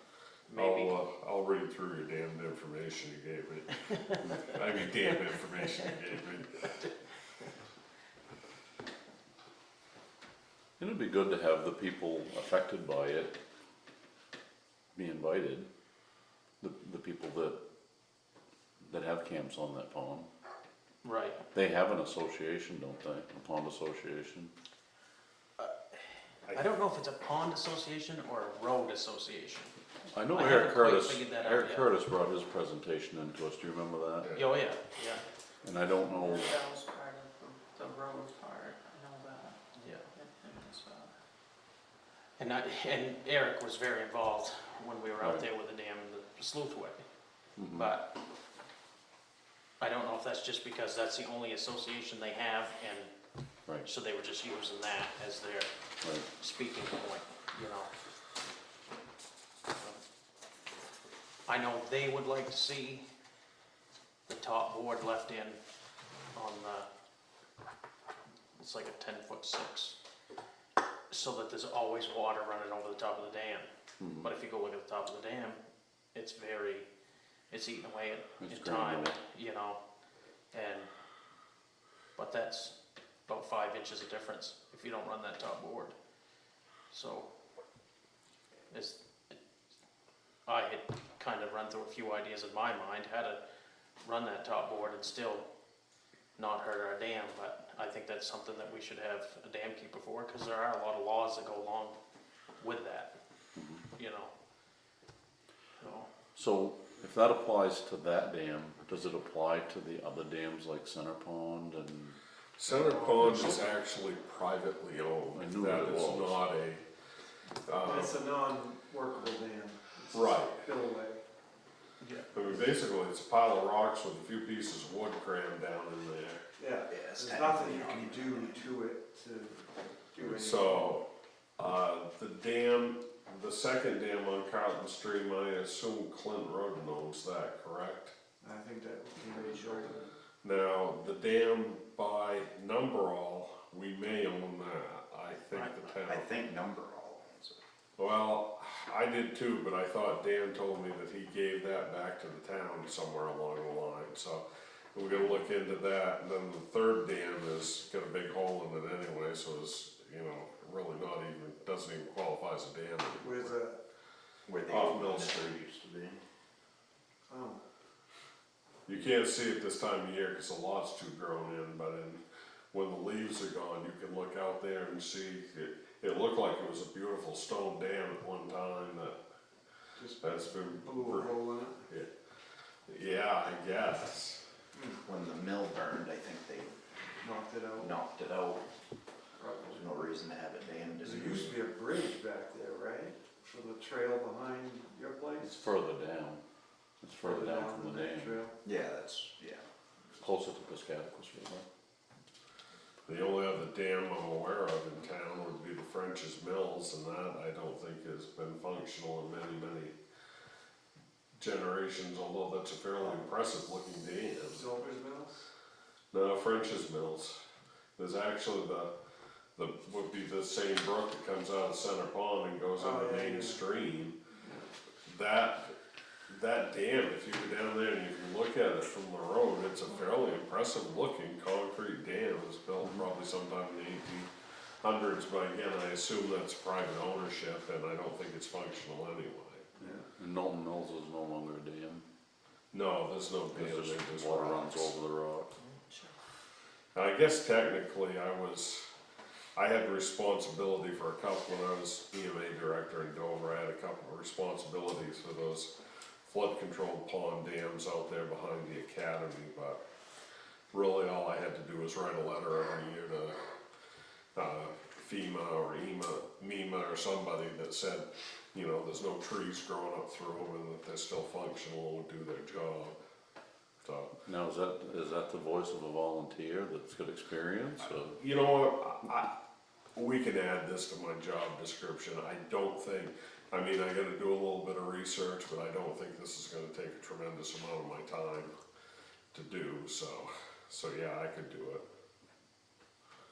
Oh, maybe, I'll, uh, I'll read through your damned information you gave me. I mean, damn information you gave me. It'd be good to have the people affected by it be invited. The, the people that, that have camps on that pond. right, They have an association, don't they? A pond association? I don't know if it's a pond association or a road association. I know I Eric haven't quite Curtis, figured that out Eric yet. Curtis brought his presentation into us, do you remember that? Oh, yeah, yeah, And I don't know, Oh, That was part of the road part, I know that, yeah. that thing as well. And I, and Eric was very involved when we were out Right. there with the dam and the sleuth way, Mhm. but I don't know if that's just because that's the only association they have, and right, so they were just using that as their right. speaking point, you know. I know they would like to see the top board left in on the, it's like a ten foot six. So that there's always water running over the top of the dam. Mhm. But if you go look at the top of the dam, it's very, it's eating away at, It's at time, granular. you know, and, but that's about five inches of difference if you don't run that top board. So, it's, I had kind of run through a few ideas in my mind, how to run that top board and still not hurt our dam, but I think that's something that we should have a dam keeper for, cause there are a lot of laws that go along with that Mm-hmm. you know. So, So if that applies to that dam, does it apply to the other dams like Center Pond and? Center Pond is Um, actually privately owned. I knew That it is was. not a, uh, It's a non-workable dam. It's Right. Spillway. I mean, basically, it's a pile of rocks with a few pieces of wood crammed down in there. Yeah, there's nothing you can do to it to do anything. So, uh, the dam, the second dam on Carlton Stream, I assume Clint Roden owns that, correct? I think that can be shortened. Now, the dam by Numberall, we may own that, I think the I town. think number all owns it. Well, I did too, but I thought Dan told me that he gave that back to the town somewhere along the line, so we're gonna look into that, and then the third dam has got a big hole in it anyway, so it's, you know, really not even, doesn't even qualify as a dam. Where's anymore. that? Where the Oh. Off old Mill mill Street. used to be. Oh, You can't see it this time of year, cause the lot's too grown in, but in, when the leaves are gone, you can look out there and see, it, it looked like it was a beautiful stone dam at one time that, just that's been. blew a hole in it. Yeah, I guess. When the mill burned, I think they Knocked it out. knocked it out. probably. There's no reason to have it dammed There used to anymore. be a bridge back there, right? For the trail behind your It's place? further down. It's further down from the that dam. trail. Yeah, that's, yeah. It's closer to Piscataquis River. The only other dam I'm aware of in town would be the French's Mills, and that I don't think has been functional in many, many generations, although that's a fairly impressive looking dam. Silver's Mills? No, French's Mills, there's actually the, the, would be the same brook that comes out of Center Pond and goes Oh, into yeah, Main yeah. Stream. That, that dam, if you go down there and you can look at it from the road, it's a fairly impressive looking concrete dam. It was built Mm-hmm. probably sometime in the eighteen hundreds, but again, I assume that's private ownership and I don't think it's functional anyway. Yeah. And Knowlton Mills is no longer a dam. No, there's no dam, It's there, just there's water runs rocks. over the rock. I guess technically I was, I had responsibility for a couple, when I was EMA director in Dover, I had a couple of responsibilities for those flood control pond dams out there behind the academy, but really all I had to do was write a letter every year to, uh, FEMA or EMA, MEMA or somebody that said, you know, there's no trees growing up through them and that they're still functional and do their job, so. Now, is that, is that the voice of a volunteer that's got experience or? You know what, I, we can add this to my job description, I don't think, I mean, I gotta do a little bit of research, but I don't think this is gonna take a tremendous amount of my time to do, so, so yeah, I could do it.